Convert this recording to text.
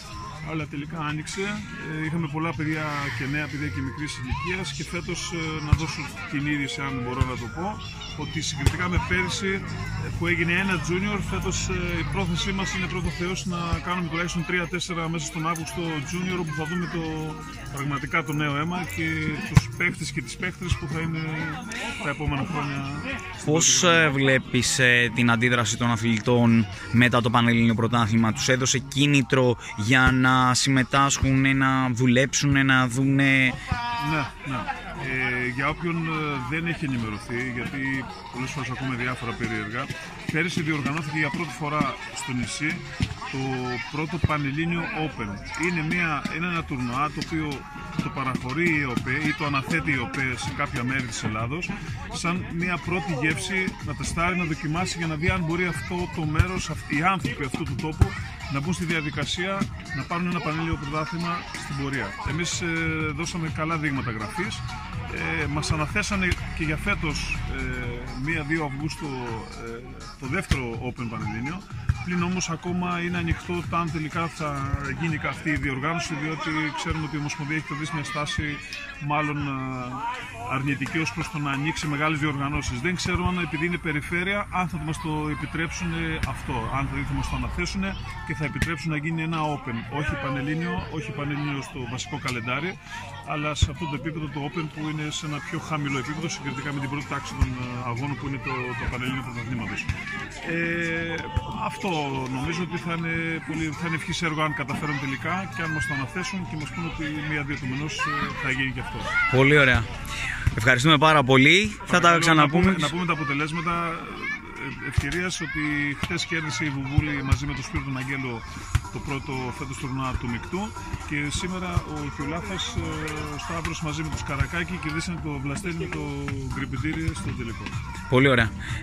Αλλά τελικά άνοιξε. Ε, είχαμε πολλά παιδιά και νέα παιδιά και μικρής ηλικίας και φέτος ε, να δώσω την είδηση, αν μπορώ να το πω, ότι συγκριτικά με πέρυσι ε, που έγινε ένα junior, φέτος ε, η πρόθεσή μας είναι πρώτο Θεός να κάνουμε τουλάχιστον 3-4 μέσα στον Αύγουστο junior όπου θα δούμε το, πραγματικά το νέο αίμα και τους παίχτες και τις παίχτες που θα είναι τα επόμενα χρόνια. Πώς ε, βλέπεις την αντίδραση των αθλητών μετά το Πανελλήνιο Πρωτάθλημα, τους έδωσε κίνητρο για να συμμετάσχουν, να δουλέψουν, να δούνε... Ναι, ναι. Ε, για όποιον ε, δεν έχει ενημερωθεί, γιατί πολλές φορές ακούμε διάφορα περίεργα, πέρυσι διοργανώθηκε για πρώτη φορά στο νησί το πρώτο Πανελλήνιο Open. Είναι, μια, είναι ένα τουρνουά το οποίο το παραχωρεί η ΕΟΠΕ ή το αναθέτει η ΕΟΠΕ σε κάποια μέρη της Ελλάδος σαν μια πρώτη γεύση να τεστάρει, να δοκιμάσει για να δει αν μπορεί αυτό το μέρος, οι άνθρωποι αυτού του τόπου να μπουν στη διαδικασία να πάρουν ένα πανελλήνιο πρωτάθλημα στην πορεία. Εμείς ε, δώσαμε καλά δείγματα γραφής, ε, μας αναθέσανε και για φέτος ε, 1-2 Αυγούστου ε, το δεύτερο Open Πανελλήνιο. Πλην όμως ακόμα είναι ανοιχτό το αν τελικά θα γίνει αυτή η διοργάνωση, διότι ξέρουμε ότι η Ομοσπονδία έχει κρατήσει μια στάση μάλλον ε, αρνητική ως προς το να ανοίξει μεγάλες διοργανώσεις. Δεν ξέρω αν επειδή είναι περιφέρεια, αν θα μας το επιτρέψουν αυτό, αν θα μας το αναθέσουν και θα επιτρέψουν να γίνει ένα Open. Όχι Πανελλήνιο, όχι Πανελλήνιο στο βασικό καλεντάρι, αλλά σε αυτό το επίπεδο το Open που είναι σε ένα πιο χαμηλό επίπεδο συγκριτικά με την πρώτη τάξη των ε, αγώνων που είναι το, το Πανελλήνιο Πρωταθλήματος. Ε, αυτό νομίζω ότι θα είναι, πολύ, θα είναι ευχής έργο αν καταφέρουν τελικά και αν μας το αναθέσουν και μας πούνε ότι μία-δύο του μηνός ε, θα γίνει και αυτό. Πολύ ωραία. Ευχαριστούμε πάρα πολύ. θα τα ξαναπούμε. Να πούμε, να πούμε τα αποτελέσματα ευκαιρίας ότι χθες κέρδισε η Βουβούλη μαζί με τον Σπύρο τον Αγγέλο το πρώτο φέτος τουρνουά του Μικτού και σήμερα ο Χιουλάφα ο Σταύρο μαζί με του Καρακάκη κερδίσαν το Βλαστέλι με το Γκριπιντήρι στο τελικό. Πολύ ωραία.